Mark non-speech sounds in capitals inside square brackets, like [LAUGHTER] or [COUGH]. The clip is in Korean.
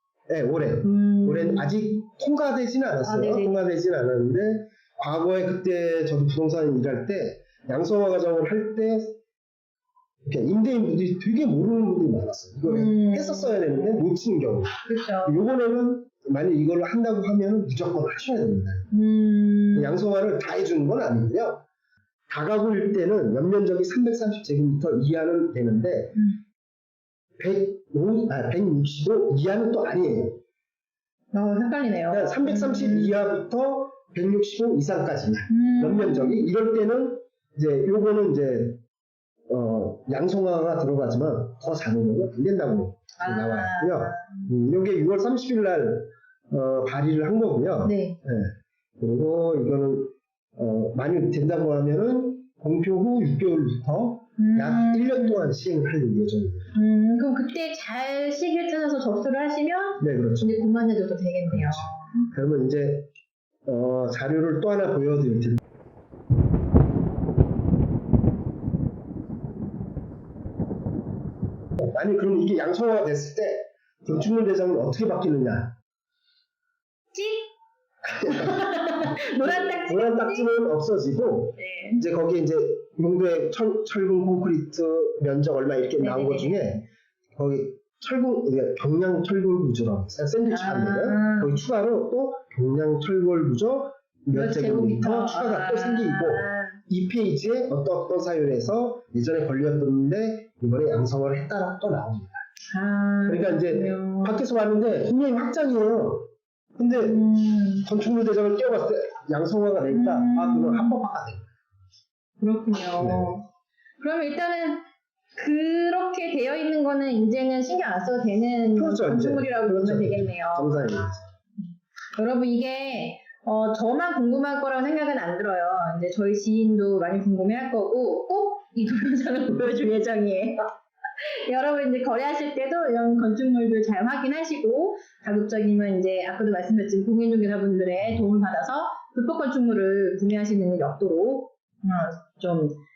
네, 올해. 음. 올해 아직 통과되지는 않았어요. 아, 네네. 통과되지는 않았는데 과거에 그때 저도 부동산 일할 때 양성화 과정을 할 때 임대인분들이 되게 모르는 분들이 많았어요. 이거 음. 했었어야 되는데 놓치는 경우. 그렇죠 요번에는 만약 이걸 한다고 하면 무조건 하셔야 됩니다. 음. 양성화를 다 해주는 건 아니고요. 다가구일 때는 연면적이 330제곱미터 이하는 되는데 음. 105, 아, 165 이하는 또 아니에요. 어 헷갈리네요 그러니까 330 음. 이하부터 165 이상까지만 음. 연면적이 이럴 때는 이제 요거는 이제 어, 양성화가 들어가지만 더 거는 안 된다고 아. 나와 있고요. 음, 요게 6월 30일 날 어, 발의를 한 거고요. 네 그리고 이거는 어, 만약 된다고 하면은 공표 후 6개월부터 음. 약 1년 동안 시행을 할 예정입니다. 음, 그럼 그때 잘 시기를 찾아서 접수를 하시면 네, 그렇죠. 이제 그만해줘도 되겠네요 그러면 이제 어, 자료를 또 하나 보여드릴 텐데 아니 그럼 이게 양성화가 됐을 때 건축물 대상은 어떻게 바뀌느냐 찍 [LAUGHS] 노란 딱지 노란 딱지는 없어지고 네. 이제 거기에 이제 용도의 철, 철근 콘크리트 면적 얼마 이렇게 나온 것. 중에 거기 철근 이게 경량 철골 구조라고 샌드위치 아. 하면은 거기 추가로 또 경량 철골 구조 몇몇 제곱미터. 추가가 또 아. 생기고 이 페이지에 어떤 어떤 사유에서 예전에 걸렸는데 이번에 양성을 했다라고 또 나옵니다. 아, 그러니까 이제. 밖에서 봤는데 분명히 확장이에요. 근데 음, 건축물 대장을 띄워봤을 때 양성화가 돼 있다. 음. 아, 그건 한번 바꿔야 돼. 그렇군요. 네. 그럼 일단은 그렇게 되어 있는 거는 이제는 신경 안 써도 되는 그렇죠, 이제. 건축물이라고 보면 그렇죠. 되겠네요. 정상입니다. 여러분 이게 어, 저만 궁금할 거라고 생각은 안 들어요. 이제 저희 지인도 많이 궁금해할 거고 꼭 이 동영상을 [LAUGHS] 보여줄 예정이에요. [LAUGHS] 여러분 이제 거래하실 때도 이런 건축물들 잘 확인하시고 가급적이면 이제 아까도 말씀드렸지만 공인중개사분들의 도움을 받아서 불법 건축물을 구매하시는 일이 없도록 어, 좀